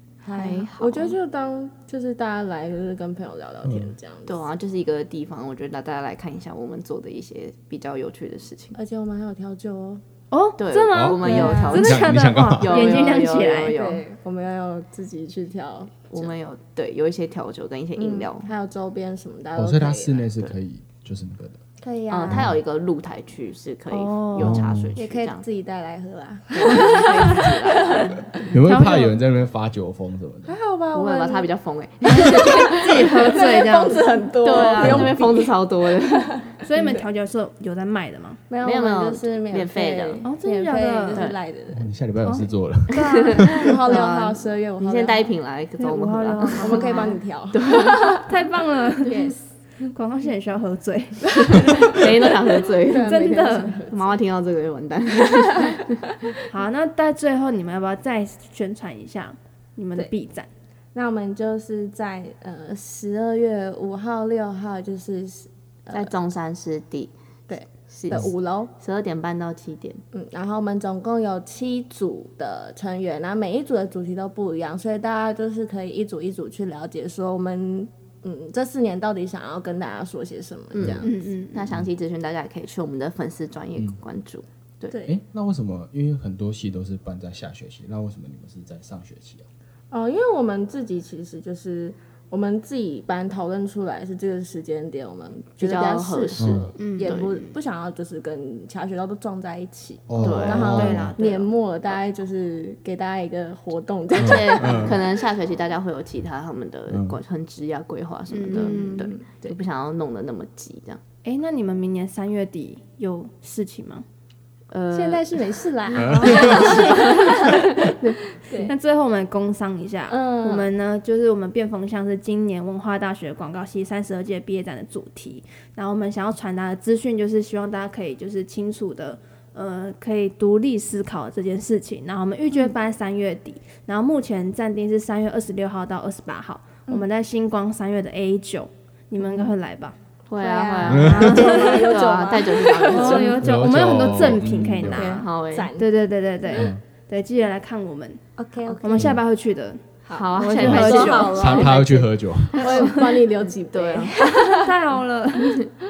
还还好，我觉得就当就是大家来就是跟朋友聊聊嗯天这样子。对啊，就是一个地方，我觉得大家来看一下我们做的一些比较有趣的事情。而且我们还有调酒哦，哦，对，真的我吗？们有调真整的你想啊你想假的？干嘛哇，有眼有睛亮有起有来。有对，我们要有自己去调我们有对有一些调酒跟一些饮料，嗯还有周边什么，大家哦，都所以可它以室来内是可以，就是那个的，可以嗯，它有一个露台区是可以有茶水哦也区，可这以样自己带来喝啦，有没有怕有人在那边发酒疯什么的？还好吧？不会吧？们它比较疯哎，自己喝醉这样疯子。子很多， 对啊，不那用边疯子超多的，所以你们调酒是有在卖的吗？没有没有我们没有就是免费的哦真的免假费的就是对来的啊人。你下礼拜有事做了，对啊，五号、六号、十二月五号，你先带一，瓶来对找我 们五号喝六啊。 号我们可以帮你调。对太棒了！ ，yes，广告线也需要喝醉，每天都想喝醉，真的。妈妈听到这个就完蛋。好，那在最后你们要不要再宣传一下你们的对 B 站？那我们就是在呃十二月五号、六号，就是在中山湿地，对，是的五楼，十二点半到七点，嗯，然后我们总共有七组的成员，然后每一组的主题都不一样，所以大家就是可以一组一组去了解，说我们嗯这四年到底想要跟大家说些什么这样。嗯嗯，那详细资讯大家也可以去我们的粉丝专业关注。对哎、嗯那为什么？因为很多戏都是办在下学期，那为什么你们是在上学期啊？哦、因为我们自己其实就是我们自己班讨论出来是这个时间点，我们觉得比较较合适适合，嗯也对不不想要就是跟其他学校都撞在一起。哦对啊然后对啦对啦年末大概就是给大家一个活动这嗯而样，且可能下学期大家会有其他他们的管很职业规划什么的，嗯对，就不想要弄得那么急这样。哎，那你们明年三月底有事情吗？呃，现在是没事啦。嗯 对那最后我们工商一下，嗯我们呢就是我们变风向是今年文化大学广告系三十二届毕业展的主题，然后我们想要传达的资讯就是希望大家可以就是清楚的。呃，可以独立思考这件事情。然后我们预决班三月底，然后目前暂定是三月二十六号到二十八号，我们在星光三月的 A 九，你们应该会来吧？会啊啊 会啊，酒吗嗯有对酒啊吗， 带酒去打 个哦， 有酒，有我们有很多酒赠品可以嗯拿。酒，好诶，赞对对对对对、嗯对，记得来看我们， OK OK，我们下班会去的，好啊，我下去礼拜喝见酒好他了，他要去喝酒， 我也帮你留几杯。太好了。